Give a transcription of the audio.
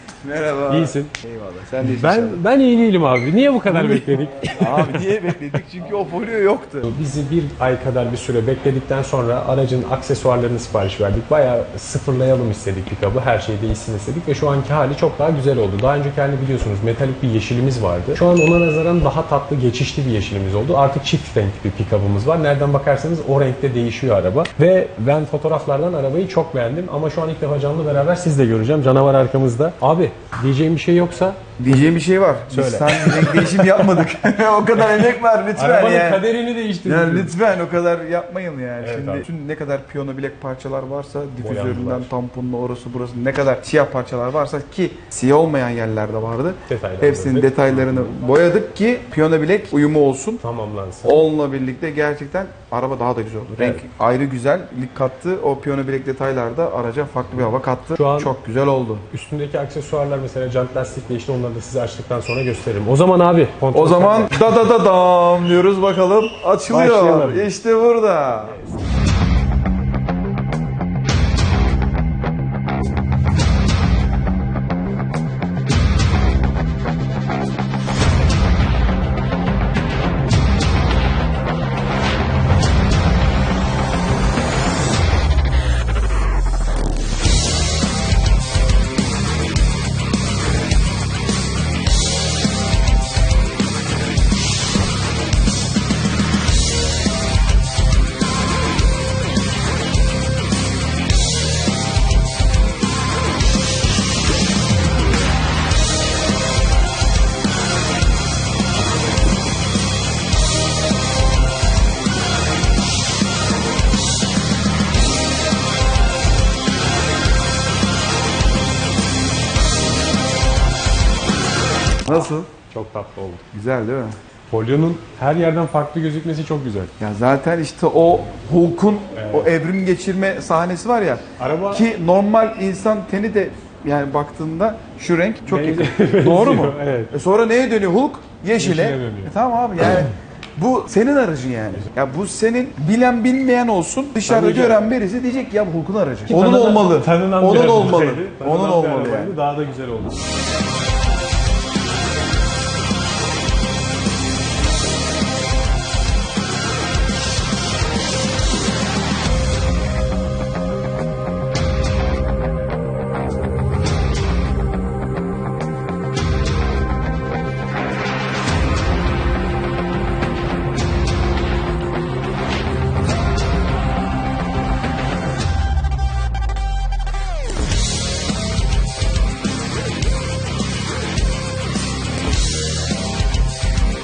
Merhaba. İyisin. Eyvallah. Sen de Ben ben iyi değilim abi. Niye bu kadar bekledik? Abi niye bekledik? Çünkü o folyo yoktu. Bizi bir ay kadar bir süre bekledikten sonra aracın aksesuarlarını sipariş verdik. Bayağı sıfırlayalım istedik pick-up'ı. Her şey değişsin istedik ve şu anki hali çok daha güzel oldu. Daha önceki halini biliyorsunuz metalik bir yeşilimiz vardı. Şu an ona nazaran daha tatlı geçişli bir yeşilimiz oldu. Artık çift renk bir pick-up'ımız var. Nereden bakarsanız o renkte değişiyor araba. Ve ben fotoğraflardan arabayı çok beğendim. Ama şu an ilk defa canlı beraber siz de göreceğim. Canavar arkamızda. Abi diyeceğim bir şey yoksa Diyeceğim bir şey var. Söyle. Biz sen renk değişim yapmadık. o kadar emek var lütfen arabanın yani. kaderini değiştirdik. Yani lütfen o kadar yapmayın yani. Evet Şimdi abi. bütün ne kadar piyano bilek parçalar varsa, difüzöründen tamponlu orası burası ne kadar siyah parçalar varsa ki siyah olmayan yerlerde vardı. Detaylandırdık. Hepsinin detaylarını boyadık ki piyano bilek uyumu olsun. Tamamlansın. Onunla birlikte gerçekten araba daha da güzel oldu. Renk Evet. ayrı güzellik kattı. O piyano bilek detaylar da araca farklı bir hava kattı. Şu an- Çok güzel oldu. Üstündeki aksesuarlar mesela jant lastik değişti onları da size açtıktan sonra gösteririm. O zaman abi O zaman da da da dam diyoruz bakalım. Açılıyor. Başlayalım. İşte burada. Nasıl? çok tatlı oldu. Güzel değil mi? Folyonun her yerden farklı gözükmesi çok güzel. Ya zaten işte o Hulk'un o evrim geçirme sahnesi var ya. Araba- ki normal insan teni de yani baktığında şu renk çok Benziyor- yakın. Doğru mu? evet. E sonra neye dönüyor Hulk? Yeşile. Yeşile dönüyor. E tamam abi yani bu senin aracın yani. Ya bu senin bilen bilmeyen olsun. Dışarıda Tabii ki. gören birisi diyecek ki ya bu Hulk'un aracı. Onun tanınan- olmalı. Tanınan bir Onun olmalı. Tanınan Onun bir olmalı arabaydı. yani. Daha da güzel oldu.